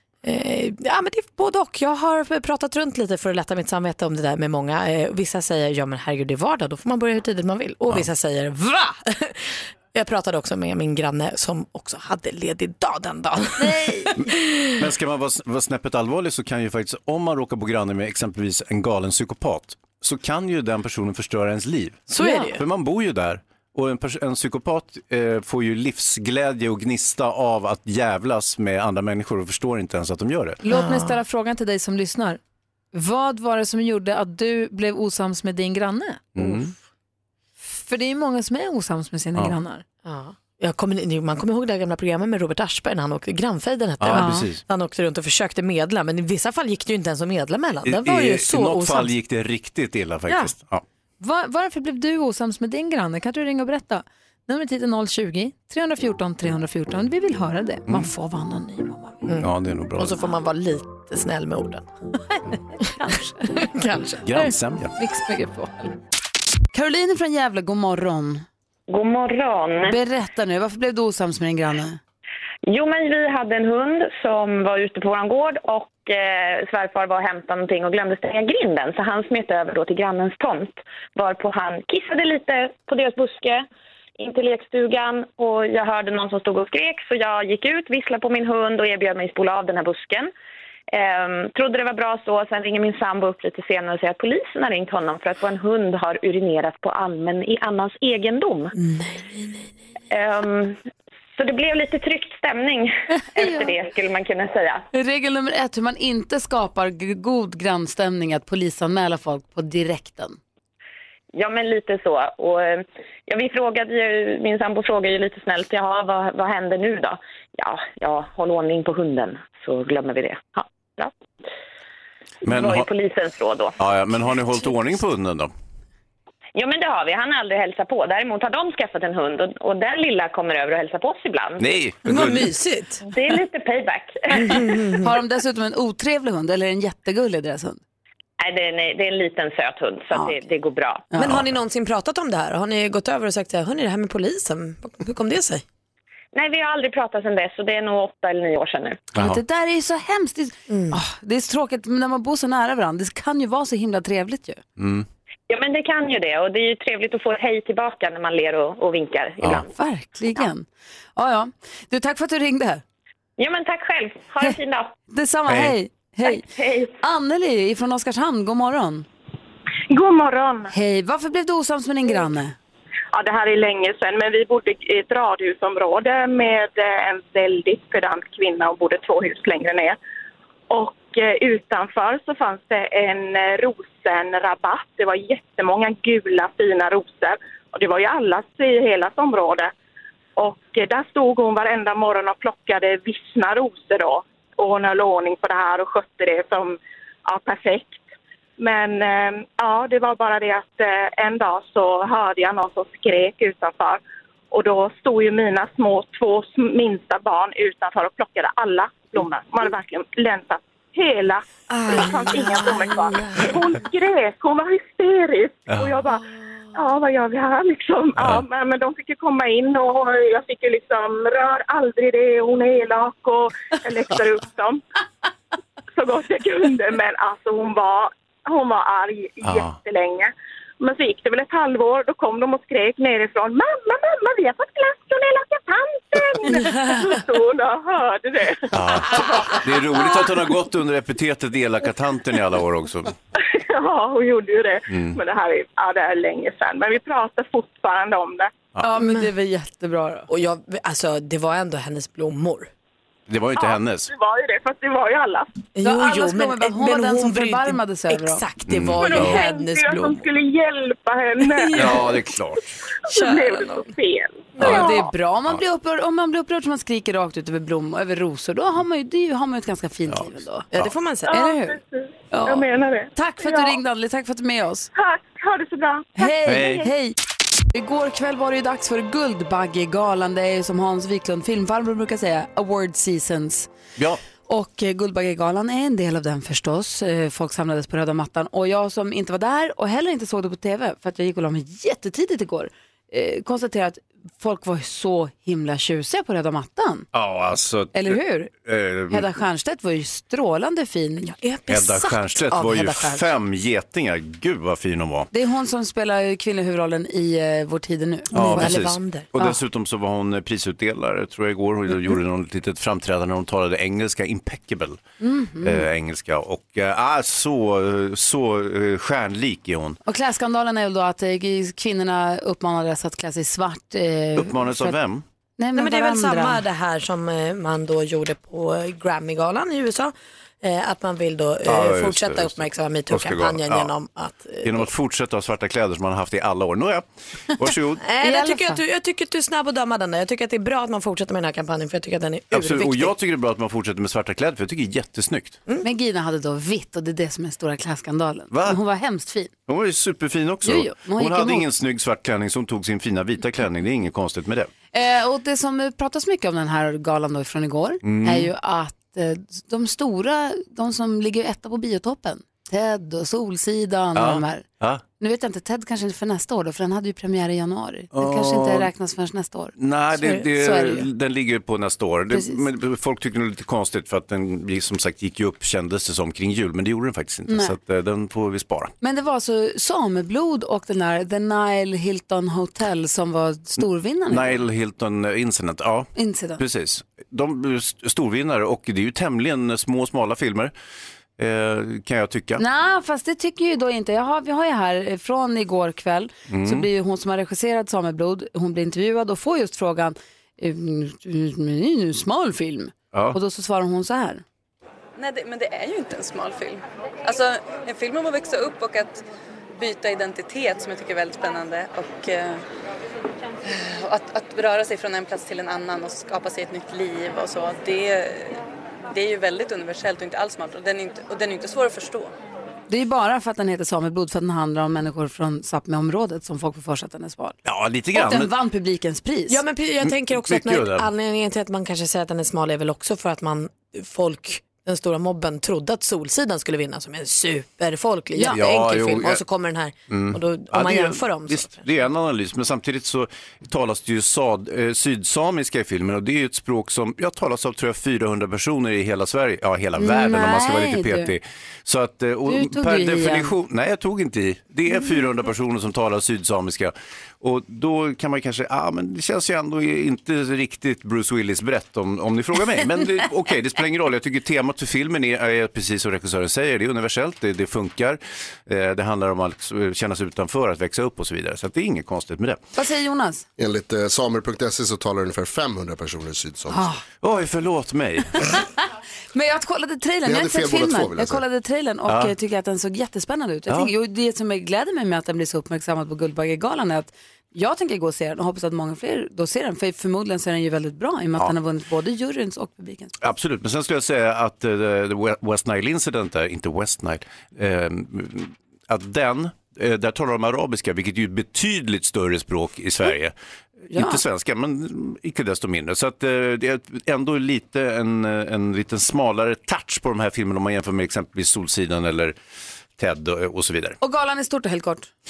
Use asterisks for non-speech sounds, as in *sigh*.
Eh, ja men det är både och. Jag har pratat runt lite för att lätta mitt samvete om det där med många. Eh, vissa säger, ja men herregud det är vardag, då får man börja hur tidigt man vill. Och vissa säger, va? Jag pratade också med min granne som också hade ledig dag den dagen. *laughs* Men ska man vara, vara snäppet allvarlig så kan ju faktiskt, om man råkar bo granne med exempelvis en galen psykopat, så kan ju den personen förstöra ens liv. Så är det ju. För man bor ju där och en, en psykopat eh, får ju livsglädje och gnista av att jävlas med andra människor och förstår inte ens att de gör det. Låt mig ställa frågan till dig som lyssnar. Vad var det som gjorde att du blev osams med din granne? Mm. För det är ju många som är osams med sina Ja. grannar. Ja. Jag kommer, man kommer ihåg det här gamla programmet med Robert Aschberg när han åkte, grannfejden hette Ja, precis. Han åkte runt och försökte medla men i vissa fall gick det ju inte ens att medla mellan. I, Det var ju i, så I något osams. fall gick det riktigt illa faktiskt. Ja. Va- varför blev du osams med din granne? Kan du ringa och berätta? Numret hit är 020-314 314. Vi vill höra det. Man får vara anonym om man vill. ja, det är nog bra. Och så får man vara lite snäll med orden. *laughs* Kanske. *laughs* Kanske. Grannsämja. Mix Megapol. Caroline från Gävle, god morgon. God morgon. Berätta nu, varför blev du osams med din granne? Jo, men vi hade en hund som var ute på vår gård och eh, svärfar var och hämtade någonting och glömde stänga grinden. Så han smet över då till grannens tomt. Varpå han kissade lite på deras buske in till lekstugan och jag hörde någon som stod och skrek så jag gick ut, visslade på min hund och erbjöd mig spola av den här busken. Ehm, trodde det var bra så, sen ringer min sambo upp lite senare och säger att polisen har ringt honom för att vår hund har urinerat på allmän i annans egendom. Ehm, så det blev lite tryckt stämning *laughs* efter det skulle man kunna säga. Regel nummer ett, hur man inte skapar god grannstämning, att polisanmäla folk på direkten. Ja, men lite så. Och, eh, ja, vi frågade ju, min sambo frågade ju lite snällt, jaha, vad, vad händer nu då? Ja, ja, håll ordning på hunden så glömmer vi det. Ja, bra. Men, det var ju ha, polisens råd då. ja, ja, men har ni hållit ordning på hunden då? Ja, men det har vi. Han har aldrig hälsat på. Däremot har de skaffat en hund och, och den lilla kommer över och hälsar på oss ibland. Nej, vad mysigt. Det är lite payback. *laughs* Har de dessutom en otrevlig hund eller en jättegullig deras hund? Nej, det är, en, det är en liten söt hund så att det, det går bra. Men har ni någonsin pratat om det här? Har ni gått över och sagt, hörni det här med polisen, hur kom det sig? Nej, vi har aldrig pratat sedan dess och det är nog åtta eller nio år sedan nu. Men Jaha. det där är ju så hemskt. Det är, Ah, det är så tråkigt när man bor så nära varandra. Det kan ju vara så himla trevligt ju. Ja, men det kan ju det och det är ju trevligt att få ett hej tillbaka när man ler och, och vinkar ibland. Verkligen. Ja, ja. Du, tack för att du ringde. Ja, men tack själv. Ha en fin dag. Detsamma, Hej. hej. Hej. Hej. Anneli från Oskarshamn, god morgon. God morgon. Hej, varför blev du osams med din granne? Ja, det här är länge sedan, men vi bodde i ett radhusområde med eh, en väldigt pedant kvinna och bodde två hus längre ner. Och eh, utanför så fanns det en eh, rosenrabatt. Det var jättemånga gula fina rosor och det var ju allas i hela området. Och där stod hon varenda morgon och plockade vissna rosor då. Och hon höll ordning på det här och skötte det som ja, perfekt. Men eh, ja, det var bara det att eh, en dag så hörde jag någon som skrek utanför. Och då stod ju mina små två minsta barn utanför och plockade alla blommor. De hade verkligen länsat hela. Det fanns inga blommor kvar. Hon skrek, hon var hysterisk. Och jag bara, ja vad gör vi här liksom? Ja, men, men de fick ju komma in och jag fick ju liksom, rör aldrig det, hon är elak och jag läxade upp dem så gott jag kunde. Men alltså hon var, hon var arg Ja. jättelänge. Men så gick det väl ett halvår, då kom de och skrek nerifrån Mamma, mamma, vi har fått glass från elaka tanten! *laughs* Så stod hon och hörde det. Ja. Det är roligt att hon har gått under epitetet elaka tanten i alla år också. *laughs* Ja, hon gjorde ju det. Men det här är, ja, det är länge sedan. Men vi pratar fortfarande om det. Ja, men det är väl jättebra då. Och jag, alltså det var ändå hennes blommor. Det var ju inte hennes. Det var ju det, fast det var ju alla. Jo, jo, blommor, men hon var den som förbarmade sig över dem. Exakt, det Mm. var Men ju de hennes ju att de blommor. skulle hjälpa henne. *laughs* Ja, det är klart. Så blev det så fel. Ja, det är bra om man blir upprörd, om man blir upprörd som man skriker rakt ut över blommor, över rosor. Då har man ju, det har man ju ett ganska fint liv ändå. Ja, det får man säga. Eller hur? precis. Ja. Jag menar det. Tack för att du Ja. ringde Anneli, tack för att du är med oss. Tack, ha det så bra. Tack. Hej, Hej. hej! Igår kväll var det ju dags för Guldbaggegalan. Det är ju som Hans Wiklund, filmfarbror, brukar säga, award seasons. Ja, Och eh, Guldbaggegalan är en del av den förstås. Eh, Folk samlades på röda mattan och jag som inte var där och heller inte såg det på tv för att jag gick och la mig jättetidigt igår eh, konstaterade att folk var så himla tjusiga på röda mattan. ja alltså. Eller hur? eh, Hedda Stiernstedt var ju strålande fin. Jag är Hedda Stiernstedt av var ju Stiernstedt. fem getingar. Gud vad fin hon var. Det är hon som spelar kvinnliga huvudrollen i eh, Vår tid är nu. Ja, precis. Och Ja. dessutom så var hon eh, prisutdelare, tror jag igår. Hon gjorde något litet framträdande när hon talade engelska, impeccable eh, engelska. Och eh, ah, så, så eh, stjärnlik är hon. Och klädskandalen är väl då att eh, kvinnorna uppmanades att klä sig svart. Eh, Uppmanades för av vem? Nej, men Nej, men det är väl varandra. samma det här som eh, man då gjorde på eh, Grammy-galan i USA. Eh, att man vill då eh, Ja, just det, fortsätta just uppmärksamma metoo-kampanjen ja. genom att... Eh, Genom att fortsätta ha svarta kläder som man har haft i alla år. Nåja, varsågod. *laughs* Nej, jag, tycker att du, jag tycker att du är snabb att döma den där. Jag tycker att det är bra att man fortsätter med den här kampanjen för jag tycker att den är Absolut. Och urviktig. jag tycker det är bra att man fortsätter med svarta kläder för jag tycker det är jättesnyggt. Men Gina hade då vitt och det är det som är stora klädskandalen. Va? Men hon var hemskt fin. Hon var ju superfin också. Jo, jo, men hon hon hade emot. ingen snygg svart klänning så hon tog sin fina vita klänning. Det är inget konstigt med det. Eh, och det som pratas mycket om den här galan då från igår Mm. är ju att eh, Eh, de stora, de som ligger etta på biotoppen, Ted och Solsidan och de här. Ja. Nu vet jag inte, Ted kanske inte för nästa år då, för den hade ju premiär i januari. Den kanske inte räknas förrän nästa år. Nej, det, det- det, den ligger på nästa år. Det, men folk tycker det är lite konstigt för att den som sagt gick ju upp kändes det som kring jul, men det gjorde den faktiskt inte. Nej. Så att, eh, den får vi spara. Men det var alltså sameblod och den där The Nile Hilton Hotel som var storvinnaren. Nile Hilton eh, Incident, ja Incident. precis. De st- storvinnare och det är ju tämligen små smala filmer eh, kan jag tycka. Nej, fast det tycker ju då inte. Jag har, vi har ju här eh, från igår kväll Mm. så blir ju hon som har regisserat Sameblod, hon blir intervjuad och får just frågan, eh, det är ju en smal film. Ja. Och då så svarar hon så här. Nej, det, men det är ju inte en smal film. Alltså, en film om att växa upp och att byta identitet som jag tycker är väldigt spännande och eh, att, att röra sig från en plats till en annan och skapa sig ett nytt liv och så. Det, det är ju väldigt universellt och inte alls smalt och den är inte, och den är inte svår att förstå. Det är ju bara för att den heter Sameblod för att den handlar om människor från Sápmi-området som folk får för sig att den är smal. Ja, lite Och grann. den men- vann publikens pris. Ja men jag tänker också att av när, det. anledningen till att man kanske säger att den är smal är väl också för att man, folk, den stora mobben trodde att Solsidan skulle vinna som en superfolklig, Ja. jätteenkel Ja, jo, film och så kommer den här och då, om Ja, man det jämför dem så. Visst, det är en analys, men samtidigt så talas det ju sad, eh, sydsamiska i filmen och det är ju ett språk som ja, talas av tror jag 400 personer i hela Sverige, ja hela världen om man ska vara lite Nej, du. petig. Så att, eh, och Du tog per i igen. definition, nej jag tog inte i, det är 400 personer som talar sydsamiska och då kan man kanske, ja men det känns ju ändå inte riktigt Bruce Willis brett om, om ni frågar mig. Men *laughs* okej, det spelar ingen roll, jag tycker temat för filmen är, är precis som regissören säger, det är universellt, det, det funkar, eh, det handlar om att känna sig utanför, att växa upp och så vidare. Så att det är inget konstigt med det. Vad säger Jonas? Enligt eh, samer.se så talar ungefär 500 personer sydsamiska. Oj, förlåt mig. *laughs* Men jag kollade trailern, jag har inte sett filmen. två, jag jag kollade trailern och Ja. eh, tycker att den såg jättespännande ut. Jag Ja. tänker, jo, det som gläder mig med att den blir så uppmärksammad på Guldbaggegalan är att jag tänker gå och se den och hoppas att många fler då ser den. För förmodligen så är den ju väldigt bra i och med att den har vunnit både juryns och publikens. Absolut, men sen skulle jag säga att uh, West Nile Incident, där, inte West Nile, eh, att den, eh, där talar de arabiska, vilket är ju betydligt större språk i Sverige. Ja. Inte svenska, men icke desto mindre. Så att, eh, det är ändå lite en, eh, en liten smalare touch på de här filmerna om man jämför med exempelvis Solsidan eller Ted och, och så vidare. Och galan är stort och helt kort.